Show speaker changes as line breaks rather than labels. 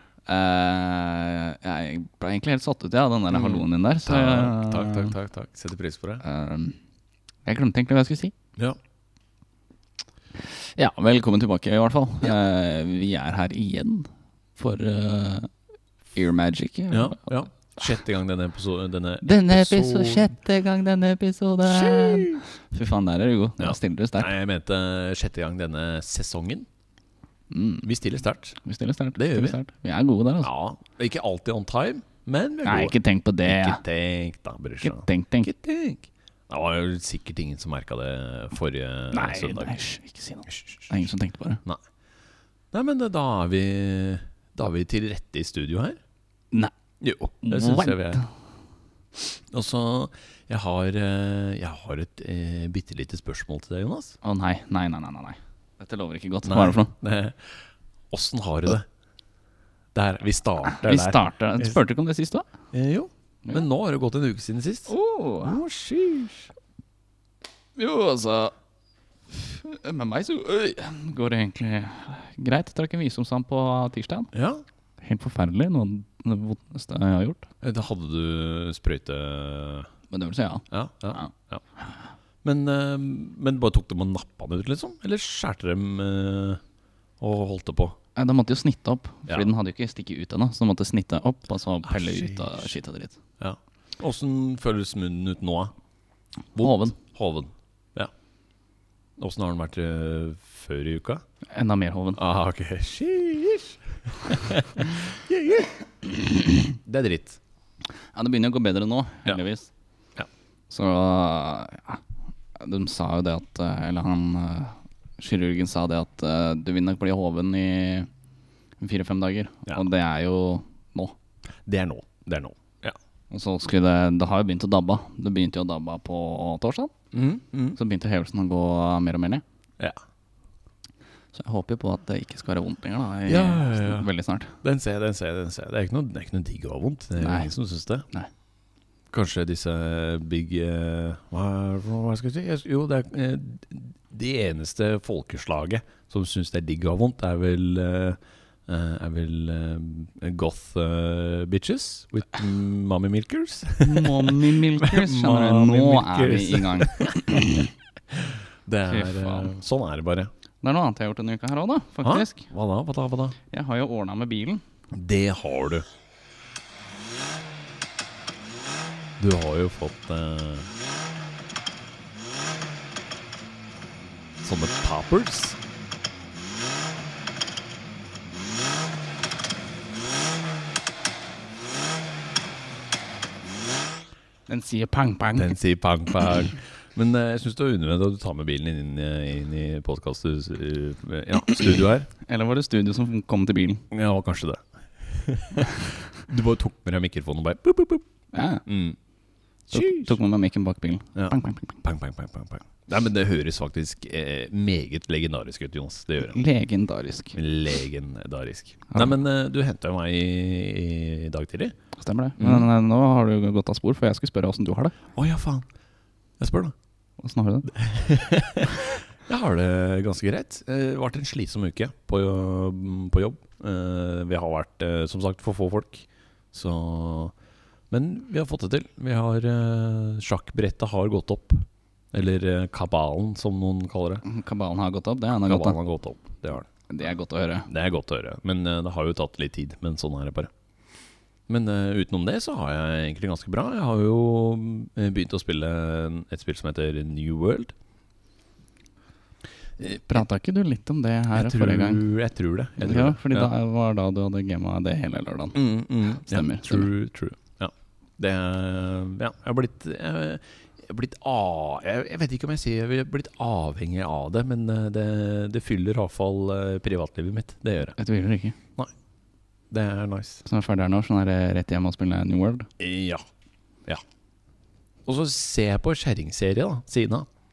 Eh, jeg ble egentlig helt satt ut ja, av den der halloen din der. Så
Mm. Takk, takk, takk. takk, takk. Setter pris på det.
Eh, jeg glemte egentlig hva jeg skulle si.
Ja.
Ja, velkommen tilbake i hvert fall. Eh, vi er her igjen for eh, Ear Magic.
ja, ja. Sjette gang denne episoden denne
Denne episode,
episode-
sjette gang denne episoden. Fy faen, der er du god.
Ja.
Da stiller du sterkt.
Nei, jeg mente sjette gang denne sesongen.
Mm,
Vi stiller sterkt.
vi stiller sterkt.
Det gjør
stiller
vi.
sterkt. Vi er gode der, altså.
Ja. Ikke alltid on time, men vi er
Nei,
gode.
ikke tenk på det. ja.
Ikke tenk, da, brorsan.
Ikke tenk, tenk.
Ikke tenk. Det var jo sikkert ingen som merka det forrige
Nei,
søndag.
nei, hysj, ikke si noe.
Hysj, hysj.
Det er ingen som tenkte på det.
Nei, men da er vi Da er vi til rette i studio her.
Nei.
Jo,
Mm.
det syns jeg vi er.
Vent.
Og så jeg har, eh, jeg har et eh, bitte lite spørsmål til deg, Jonas.
Å nei, nei, nei, nei, nei, nei. Dette lover ikke godt.
Nei.
Hva er det for noe?
Eh, Åssen har du det? Der, vi starter
Vi
der.
starter Spurte du ikke om det sist, da?
Eh, jo,
Ja.
men nå har det gått en uke siden sist.
Oh. Jo, altså Med meg så øy, går det egentlig greit. Jeg trakk en visdomsand på tirsdag.
Ja,
Helt forferdelig. Noe av det vondeste jeg har gjort.
Eh, Da hadde du sprøyte eh,
Bedøvelse, ja.
Ja. ja,
Ja.
ja. Men, eh, men bare tok dem og nappa den ut, liksom? Eller skjærte dem eh, og holdt det på?
Nei, Da måtte jeg jo snitte opp,
Ja.
Fordi den hadde jo ikke stikket ut ennå. Så den måtte snitte opp og så pelle
Ah,
ut av skitt og dritt.
Ja. Åssen føles munnen ut nå?
Hoven.
Hoven. Ja. Åssen har den vært eh, før i uka?
Enda mer hoven.
Ah, ok. Sheesh. Yeah, yeah. Det er dritt.
Ja, det begynner å gå bedre nå,
Ja.
heldigvis.
Ja.
Så ja, De sa jo det at eh, Eller han eh, kirurgen sa det at eh, du vil nok bli hoven i fire-fem dager.
Ja.
Og det er jo nå.
Det er nå. Det er nå. Ja.
Og så skulle det Det har jo begynt å dabbe av. Det begynte jo å dabbe av på torsdag.
Mm,
Så begynte hevelsen å gå mer og mer ned.
ja.
Så jeg håper jo på at det ikke skal være vondt lenger da i,
Ja, ja, ja.
veldig snart.
Den ser jeg, den ser jeg, den ser jeg. Det er ikke noe, det er ikke noe digg å ha vondt. Det er jo
Nei.
ingen som syns det.
Nei.
Kanskje disse big eh, Hva, hva skal jeg si? Jo, det er eh, Det eneste folkeslaget som syns det er digg å ha vondt, er vel eh, eh, er vel eh, goth eh, bitches with
Ah.
mommy milkers.
Mommy milkers, skjønner du. Nå er vi
Mommymilkers.
i gang.
Det er,
Fy faen.
eh, sånn er det bare.
Det er noe annet jeg har gjort denne uka her òg, da. Faktisk.
Hva da? Hva da? Hva da?
Jeg har jo ordna med bilen.
Det har du. Du har jo fått eh, sånne poppers.
Den sier pang-pang.
Den sier pang, pang. Men eh, jeg syns det er unødvendig at du tar med bilen inn, eh, inn i podkastet ja, studio her.
Eller var det studio som kom til bilen?
Ja, kanskje det. Du bare tok med deg mikrofonen og bare boop, boop, boop.
Ja.
Mm.
Tok, tok med meg mikken bak bilen.
Ja.
Pang, pang, pang, pang.
Pang, pang, pang, pang, pang. Nei, men det høres faktisk eh, meget legendarisk ut, Jonas. Det gjør det.
Legendarisk.
Legendarisk.
Ja.
Nei, men eh, du henta jo meg i, i dag tidlig.
Stemmer det.
Mm.
Men eh, nå har du gått av spor, for jeg skulle spørre åssen du har det.
Å ja, faen. Jeg spør, da.
Hvordan har du det?
Jeg har det ganske greit. Eh, Det har vært en slitsom uke på, jo- på jobb. Eh, Vi har vært, eh, som sagt, for få folk. Så Men vi har fått det til. Vi har eh, Sjakkbrettet har gått opp. Eller eh, kabalen, som noen kaller det.
Kabalen har gått opp. Det er, noe godt,
Kabalen har gått opp. Det har den.
da. det er godt å høre.
Det er godt å høre. Men eh, det har jo tatt litt tid. Men sånn er det bare. Men eh, utenom det så har jeg egentlig ganske bra. Jeg har jo eh, begynt å spille et spill som heter New World.
Prata ikke du litt om det her
jeg, tror,
forrige gang?
jeg tror det. Jeg tror
Ja,
det.
fordi
Ja.
det var da du hadde gama det hele lørdagen.
Mm, mm,
Stemmer,
Ja, true, true. Ja. Det er, ja, jeg har blitt jeg, jeg har blitt av, jeg, jeg vet ikke om jeg sier jeg har blitt avhengig av det, men eh, det, det fyller iallfall eh, privatlivet mitt. Det gjør det.
Jeg tviler ikke.
Det er nice.
Så når jeg er ferdig her nå, så er det rett hjem og spille New World.
Ja. Og så ser jeg på kjerringserie, da. Siden av.